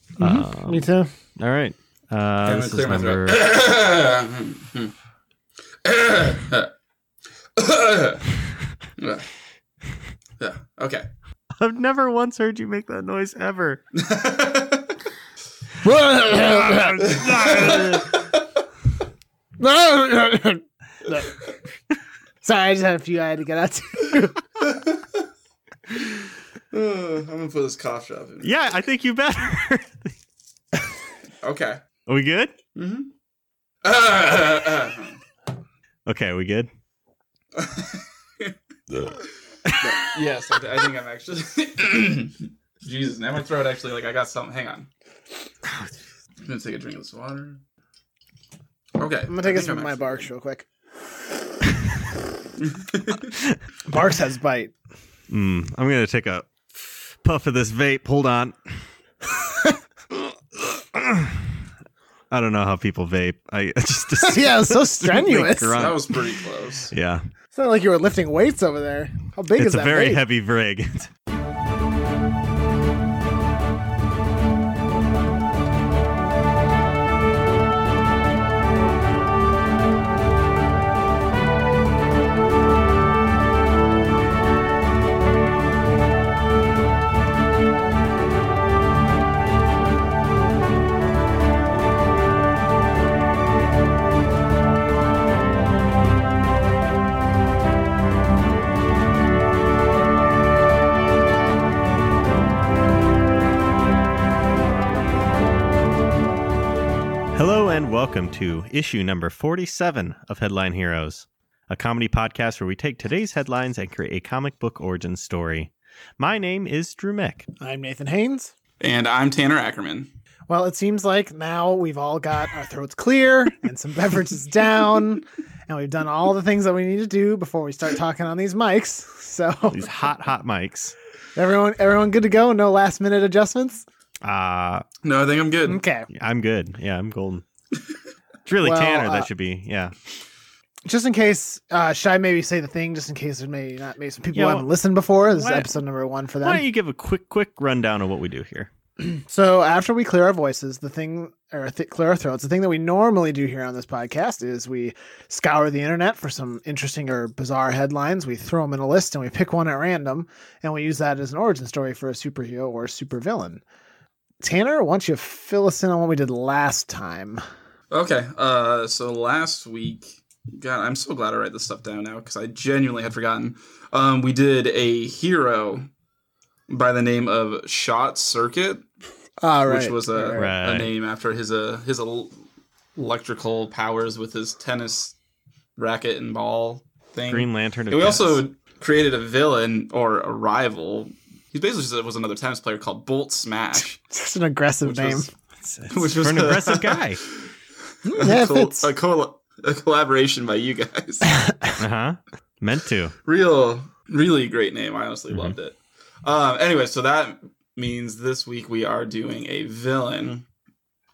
Mhm. Um, Me too. All right. Uh, I'm this is gonna number. clear my throat. yeah. Okay. I've never once heard you make that noise ever. Sorry, I just had a few I had to get out to. Uh, I'm gonna put this cough drop in. yeah, I think you better. Are Okay. we good? Mm-hmm. Okay, we good. yes, I, th- I think I'm actually. Jesus, now my throat actually like I got something. Hang on. I'm gonna take a drink of this water. Okay, I'm gonna take this think from I'm actually- my Barks real quick. Barks has bite. Mm, I'm gonna take a puff of this vape. Hold on. I don't know how people vape. I I just yeah, it was so Like strenuous. grunt. Sounded That was pretty close. yeah. like you were lifting weights over there. How big is It's a that? very vape? heavy rig. Hello and welcome to issue number 47 of Headline Heroes, a comedy podcast where we take today's headlines and create a comic book origin story. My name is Drew Mick. I'm Nathan Haynes. And I'm Tanner Ackerman. Well, it seems like now we've all got our throats clear and some beverages down, and we've done all the things that we need to do before we start talking on these mics. So These hot, hot mics. everyone, everyone, good to go. No last minute adjustments. Uh, No, I think I'm good. Okay. I'm good. Yeah, I'm golden. It's really Well, Tanner uh, that should be. Yeah. Just in case, uh, should I maybe say the thing? Just in case there may not maybe some people Yeah, who haven't listened before. This why- is episode number one for them. Why don't you give a quick, quick rundown of what we do here? So after we clear our voices, the thing or th- clear our throats, the thing that we normally do here on this podcast is we scour the internet for some interesting or bizarre headlines. We throw them in a list and we pick one at random, and we use that as an origin story for a superhero or supervillain. Tanner, why don't you fill us in on what we did last time? Okay. Uh, so last week, God, I'm so glad I write this stuff down now because I genuinely had forgotten. Um, we did a hero by the name of Shot Circuit, Ah, which was a, right. a name after his uh, his el- electrical powers with his tennis racket and ball thing. Green Lantern. Of And we Death. also created a villain or a rival. He basically just was another tennis player called Bolt Smash, Just an aggressive which name. was It's- it's which for was an the- aggressive guy. yeah, a, it col- fits. a, col- a collaboration by you guys. Uh huh. Meant to. Real, really great name. I honestly Mhm. loved it. Um, anyway, so that means this week we are doing a villain.